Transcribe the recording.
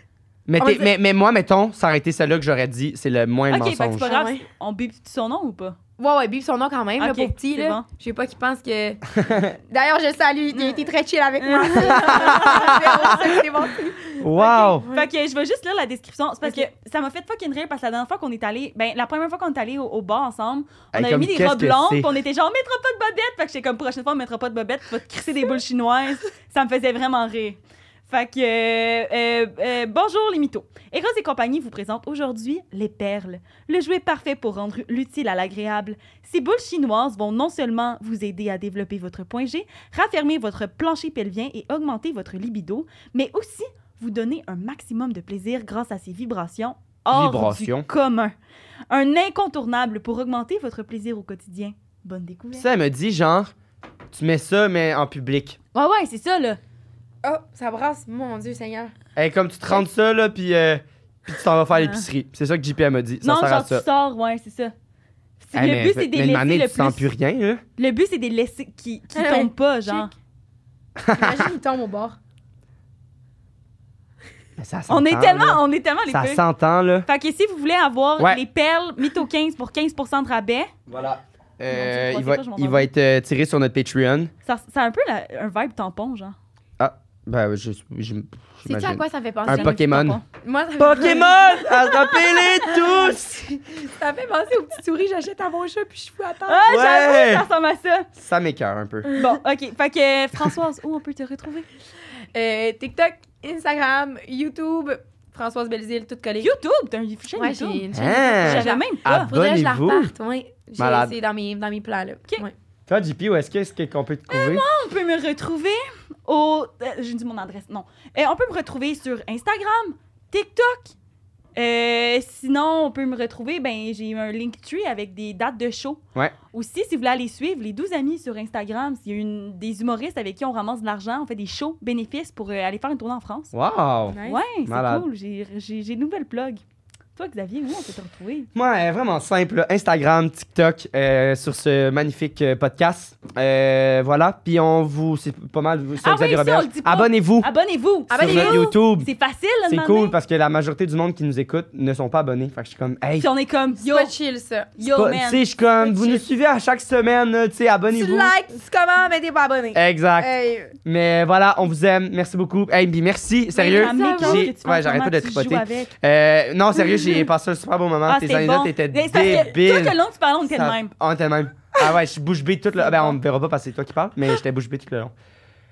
Mais, On t'es- va dire- mais, mais moi, mettons, ça aurait été celle-là que j'aurais dit, c'est le moins OK, fait que c'est mensonge. pas grave. Ah ouais. On bip son nom ou pas? ouais, ouais, bip son nom quand même, là, Ok, pour petit, c'est là. bon. Je sais pas qu'il pense que. D'ailleurs, je le salue, il a été très chill avec moi. C'est bon. Wow! Fait que je vais juste lire la description. C'est parce Ok. que ça m'a fait fucking rire parce que la dernière fois qu'on est allé, ben la première fois qu'on est allé au, au bar ensemble, on Hey, avait comme mis des qu'est-ce robes que longues, c'est? puis on était genre, on mettra pas de bobette. Fait que j'étais comme, prochaine fois, on mettra pas de bobette, tu vas te crisser des boules chinoises. Ça me faisait vraiment rire. Fait que, euh, euh, euh, bonjour les mythos. Eros et compagnie vous présente aujourd'hui les perles, le jouet parfait pour rendre l'utile à l'agréable. Ces boules chinoises vont non seulement vous aider à développer votre point G, raffermir votre plancher pelvien et augmenter votre libido, mais aussi vous donner un maximum de plaisir grâce à ces vibrations hors Vibrations. du commun. Un incontournable pour augmenter votre plaisir au quotidien. Bonne Puis découverte. ça, elle me dit, genre, tu mets ça, mais en public. Ouais, ouais, c'est ça, là. Oh, ça brasse, mon Dieu Seigneur. Hey, comme tu te rends ça, là, puis, euh, puis tu t'en vas faire Ouais. l'épicerie. C'est ça que JP elle m'a dit. Ça Ah. non, sert à genre, ça. tu sors, ouais, c'est ça. C'est- Hey, le, mais but, fait- c'est de mais une laisser manée, le tu sens plus plus... rien, là. le but, c'est de laisser qui, qui Ah ouais, tombent pas, genre. Imagine, il tombe au bord. Mais ça On est s'entend, tellement, là. on est tellement les Ça filles. s'entend, là. Fait que si vous voulez avoir Ouais. les perles Mytho 15 pour 15 de rabais, Voilà. Mon Dieu, je Euh, il pensais va, pas, je m'en il vais. va être euh, tiré sur notre Patreon. ça, ça a un peu la- un vibe tampon, genre. Ben, je, je, C'est tu à j'imagine. quoi ça me fait penser? Un Pokémon. Tampon. Moi, ça me- Pokémon! Attrapez-les tous! Ça me fait penser aux petites souris, j'achète à mon chat, puis je fous à terre. Ah, Ouais. j'avoue, ça ressemble à ça. Ça m'écœure un peu. Bon, OK. Fait que, euh, Françoise, où on peut te retrouver? Euh, TikTok, Instagram, YouTube, Françoise Belzile, tout collé. YouTube, t'as un chaîne Ouais, YouTube. j'ai une Je chaîne Hein? YouTube. savais même pas. Faudrait que je la Abonnez-vous. reparte, oui. Malade. C'est dans mes, dans mes plans, là. Ouais. Toi, JP, où est-ce que- est-ce que- qu'on peut te trouver? On peut me retrouver au... euh, J'ai dit mon adresse, non. Euh, on peut me retrouver sur Instagram, TikTok. Euh, sinon, on peut me retrouver, ben j'ai un Linktree avec des dates de show. Ouais. Aussi, si vous voulez aller suivre les 12 amis sur Instagram, il y a une, des humoristes avec qui on ramasse de l'argent, on fait des shows bénéfices pour euh, aller faire une tournée en France. Wow! Nice. Ouais, c'est Malade. cool. J'ai- J'ai j'ai une nouvelle plug. Toi, Xavier, où on peut te retrouver? Moi, euh, vraiment simple, là. Instagram, TikTok, euh, sur ce magnifique euh, podcast. Euh, voilà, puis on vous, c'est pas mal, vous- c'est Ah oui, Xavier ça, on Roberge. le dit pas. Abonnez-vous Abonnez-vous! sur notre Abonnez-vous! YouTube. C'est facile, C'est de cool demander. parce que la majorité du monde qui nous écoute ne sont pas abonnés. Fait que je suis comme, hey, Puis on est comme, C'est yo, pas chill, ça. yo, pas- tu man. sais, je suis comme, vous Chill. nous suivez à chaque semaine, là, tu sais, Tu abonnez-vous. likes, tu commentes, mais t'es pas abonné. Exact. Euh. Hey. Mais voilà, on vous aime. Merci beaucoup. Hey, puis merci, sérieux. Ramé, merci. j'ai- qu'est-ce que tu ouais, penses, j'arrête pas de comment tu tripoter. joues avec? Euh, non, sérieux, j'ai passé un super beau moment. Ah, Tes c'était anecdotes bon. étaient Mais c'est parce que débiles. Tout le long que tu parlais, on était de Ça- même. On était de même. Ah ouais, je suis bouche bée tout le Ben, on me verra pas parce que c'est toi qui parles, mais j'étais bouche bée tout le long.